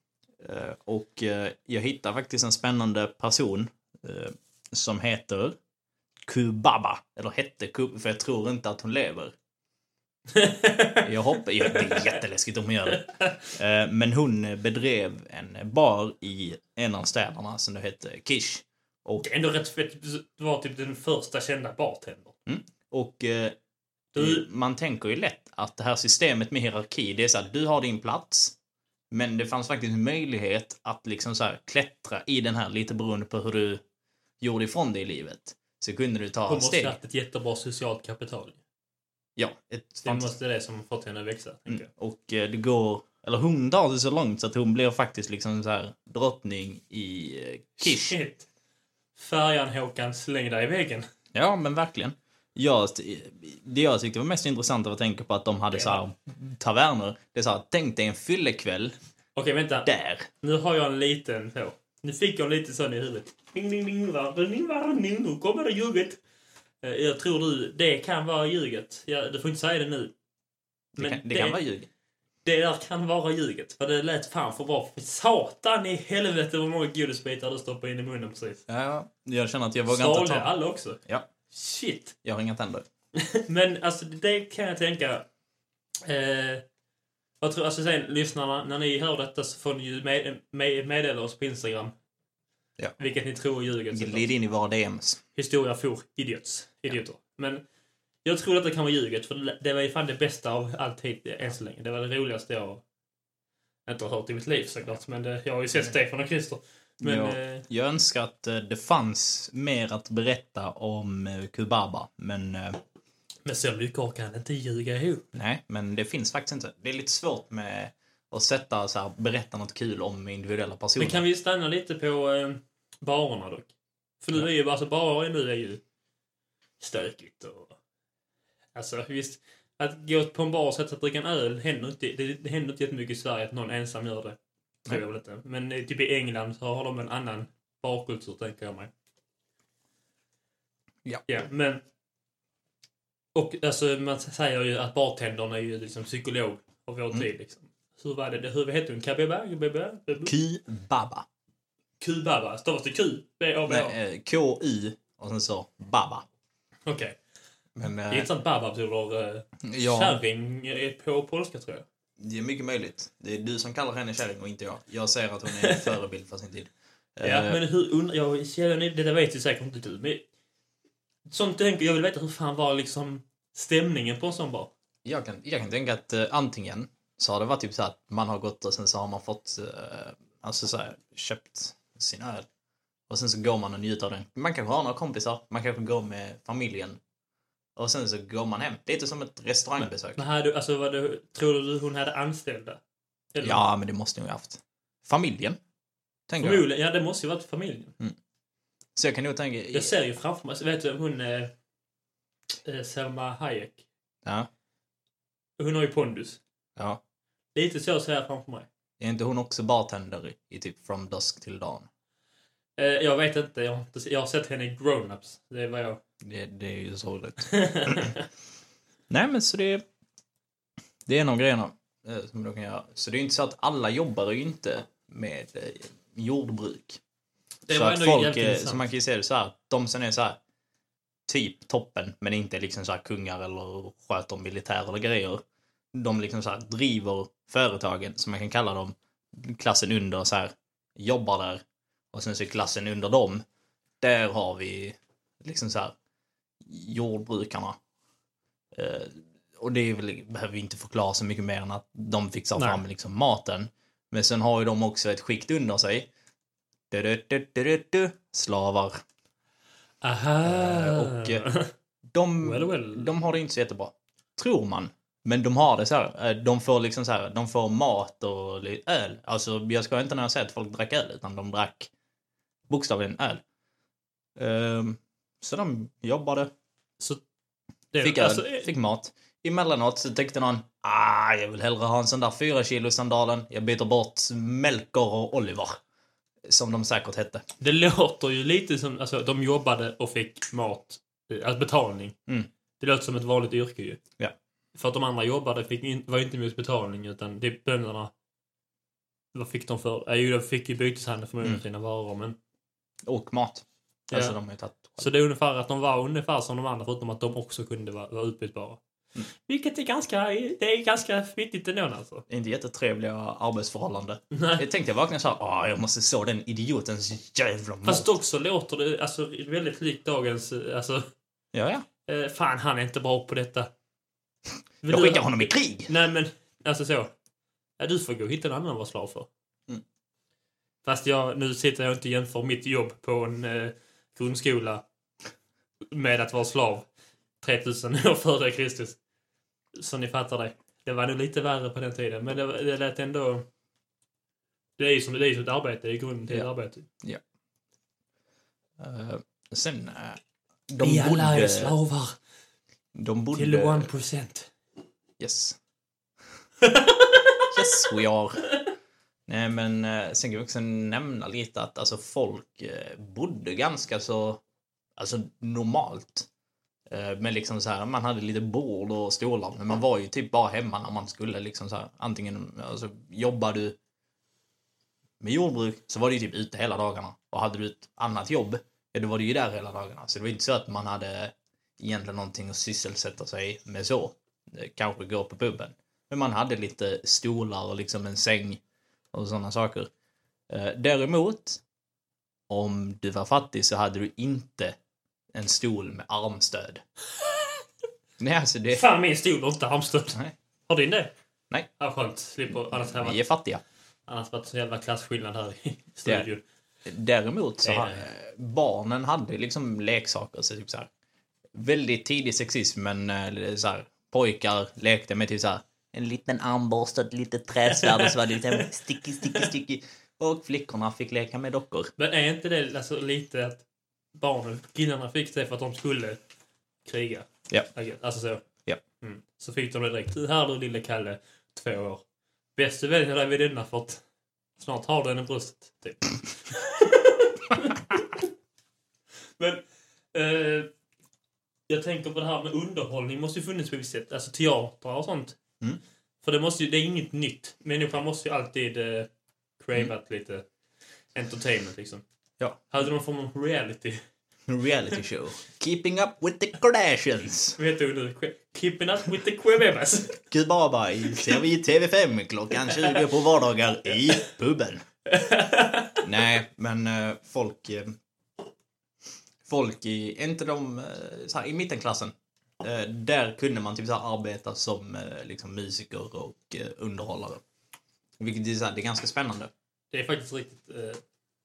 Eh, Och eh, jag hittade faktiskt en spännande person eh, som heter Kubaba. Eller hette Kubaba, för jag tror inte att hon lever. Jag hoppas, ja, det är jätteläskigt om hon gör det. Eh, Men hon bedrev en bar i en av städerna som då hette Kish. Och, Det är ändå rätt fett. Det var typ den första kända bartendern. och eh, Du- man tänker ju lätt att det här systemet med hierarki, det är så att du har din plats. Men det fanns faktiskt en möjlighet att liksom så här klättra i den här lite beroende på hur du gjorde ifrån dig i livet. Så kunde du ta Hon ett måste steg. ha haft ett jättebra socialt kapital. Ja, ett Det fantastiskt måste det som fått henne att växa. tänker jag. Och eh, det går, eller hon tar det så långt så att hon blir faktiskt liksom så här drottning i eh, Kish. Shit. Färjan Håkan, släng dig i väggen. Ja, men verkligen. Jag, det jag tyckte var mest intressant var att tänka på att de hade så här taverner. Det är så här, tänk dig en fyllekväll Okej, vänta. där. Nu har jag en liten så. Nu fick jag en liten sån i huvudet. Ding, ding, ding, varning, varning. Nu kommer det ljuget. Eh, Jag tror du, det kan vara ljuget. Ja, du får inte säga det nu. Det kan, det det, kan vara ljug. det där kan vara ljuget. För det lät fan för bra. För satan i helvete vad många godisbitar du stoppade in i munnen precis. Ja, jag känner att jag vågar inte Svalde ta. alla också. Ja, Shit. jag har inga tänder. Men alltså det kan jag tänka. Eh, jag tror, alltså sen lyssnarna, när ni hör detta så får ni ju med, med, meddela oss på Instagram Ja. Vilket ni tror är ljuget. såklart. Glid in i våra DMs. Historia for idiots. Idioter. Men jag tror att det kan vara ljuget, för det- det var ju fan det bästa av allt hit eh, än så länge. Det var det roligaste jag inte har hört i mitt liv såklart. Men det, jag har ju sett Stefan och Christer. Men Ja. eh, Jag önskar att eh, det fanns mer att berätta om eh, Kubaba, men eh, Men så mycket orkar han inte ljuga ihop. nej, men det finns faktiskt inte. Det är lite svårt med att sätta så här, berätta något kul om individuella personer. Men kan vi stanna lite på eh, barerna dock? För nu är ju, alltså barer nu är ju stökigt och... Alltså visst, att gå på en bar och sätta sig och dricka en öl händer inte, det, det händer inte jättemycket i Sverige att någon ensam gör det. Tror jag väl inte. Men eh, typ i England så har de en annan barkultur tänker jag mig. Ja. Ja, men... Och alltså man säger ju att bartendern är ju liksom psykolog av Mm. vår tid liksom. Hur var det? det? Hur hette hon? Kabeba? Kabeba? Kubaba. Kubaba, stavas det Q? B-A-B-A? Nej, eh, K-U och sen så Baba. Okej. Men Det är eh, intressant. Baba betyder eh, ja, kärring eh, på polska, tror jag. det är mycket möjligt. Det är du som kallar henne kärring och inte jag. Jag säger att hon är en förebild för sin tid. Ja, Eh, men hur... und- Jag känner... Detta vet ju säkert inte du, men... Sånt tänker... Jag vill veta hur fan var liksom stämningen på en sån bar? Jag kan, jag kan tänka att eh, antingen så har det varit typ så här att man har gått och sen så har man fått, eh, alltså så här, köpt sin öl. Och sen så går man och njuter av den. Man kanske har några kompisar, man kanske går med familjen. Och sen så går man hem. Lite som ett restaurangbesök. Men hade, alltså, var det, tror du hon hade anställda? Eller- Ja, men det måste ni ha haft. Familjen, tänker jag. Förmodligen. Ja, det måste ju varit familjen. Så jag kan nog tänka... Jag ser ju framför mig... Vet du, hon... Eh, eh, Selma Hayek. Ja, Hon har ju pondus. ja. Lite så ser jag framför mig. Är inte hon också bartender i- i typ From Dusk Till Dawn? Eh, jag vet inte. Jag har, inte, jag har sett henne i Grown-Ups. Det var jag. Det, det är ju sorgligt. Nej, men så det... Det är en av grejerna eh, som de kan göra. Så det är ju inte så att alla jobbar ju inte med eh, jordbruk. det så var att ändå folk, jävligt eh, intressant. så man kan ju se det så här, de som är så här typ toppen, men inte liksom så här kungar eller sköter militär eller grejer. De liksom så här driver företagen, som man kan kalla dem, klassen under så här, jobbar där. Och sen så klassen under dem, där har vi liksom så här jordbrukarna. Eh, och det är väl, behöver vi inte förklara så mycket mer än att de fixar Nej. fram liksom maten. Men sen har ju de också ett skikt under sig. Du, du, du, du, du, du, slavar. Aha! Eh, och, eh, De, Well, well. de har det inte så jättebra. Tror man. Men de har det så här. eh, De får liksom så här, de får mat och li- öl. Alltså jag ska inte när jag säger att folk drack öl, utan de drack bokstavligen öl. Ehm, så de jobbade, så, det, fick öl, alltså, eh, fick mat. Emellanåt så tyckte någon ah, jag vill hellre ha en sån där 4 kilo sandalen. Jag byter bort Melker och Oliver. Som de säkert hette. det låter ju lite som... Alltså, de jobbade och fick mat. eh, Alltså betalning. Mm. Det låter som ett vanligt yrke ju. Ja. För att de andra jobbade fick in, var ju inte mot betalning utan det bönderna... Vad fick de för? Eh, Jo, de fick ju byteshandel förmodligen Mm. för sina varor men... Och mat. Ja. Alltså de har ju tagit Så det är ungefär att de var ungefär som de andra förutom att de också kunde vara, vara utbytbara. Mm. Vilket är ganska, det är ganska fittigt ändå alltså. inte jättetrevliga arbetsförhållanden. Nej. Jag tänkte jag vaknade såhär, åh "Ah, jag måste så den idiotens jävla mat. Fast också låter det alltså, väldigt likt dagens... eh, Alltså, Ja, ja. eh, fan, han är inte bra på detta. Men Jag du- skickar honom i krig! Nej, men alltså så. Ja, du får gå och hitta en annan att vara slav för. Mm. Fast jag, nu sitter jag inte och jämför mitt jobb på en eh, grundskola med att vara slav 3000 år före Kristus. Så ni fattar det. Det var nog lite värre på den tiden, men det, var- det lät ändå... Det är ju som, det är ju som ett arbete, det är grunden till ett Ja. arbete. Eh, sen, eh, de Vi alla är bodde... slavar De till bodde... 1%. Yes. yes we are. Nej men eh, sen kan vi också nämna lite att alltså folk eh, bodde ganska så, alltså normalt. Eh, Men liksom så här, man hade lite bord och stolar, men man var ju typ bara hemma när man skulle liksom så här, antingen, alltså jobbar du med jordbruk så var det ju typ ute hela dagarna. Och hade du ett annat jobb, ja då var det ju där hela dagarna. Så det var inte så att man hade egentligen någonting att sysselsätta sig med så. Eh, Kanske gå på puben. Men man hade lite stolar och liksom en säng och sådana saker. Eh, Däremot om du var fattig så hade du inte en stol med armstöd. Nej, alltså det... Fan, min stol har inte armstöd. Nej. Har din det? Nej. Ja, skönt. Slipper. Annars hade Vi det är fattiga. annars varit så jävla klasskillnad här i studion. Däremot så Det är har, eh, det. barnen hade liksom leksaker. Så typ så här, väldigt tidig sexism, men eh, så här, pojkar lekte med typ så här, en liten armborste och ett litet träsvärd och så var det liksom sticky, sticky, sticky. Och flickorna fick leka med dockor. Men är inte det alltså, lite att barnen, killarna fick det för att de skulle kriga? Ja. Alltså så. Ja. Mm. Så fick de det direkt. Här du lille Kalle, två år. Bäst du vänjer dig vid denna för att snart har du den i bröstet. Typ. Men eh, jag tänker på det här med underhållning måste ju funnits på ett visst sätt. Alltså teater och sånt. Mm. För det, måste ju, det är inget nytt. Människan måste ju alltid eh, cravat lite entertainment liksom. Ja. Hade de form av reality? Reality show. Keeping up with the Kardashians. Vad heter det nu? Que- Keeping up with the Quebebas. Kubaba i- ser vi i TV5 klockan 20 på vardagar i puben. Nej, men eh, folk... eh, Folk i, inte de, eh, så här, i mittenklassen. eh, Där kunde man typ så här arbeta som eh, liksom musiker och eh, underhållare. Vilket är, så här, det är ganska spännande. Det är faktiskt riktigt... Eh,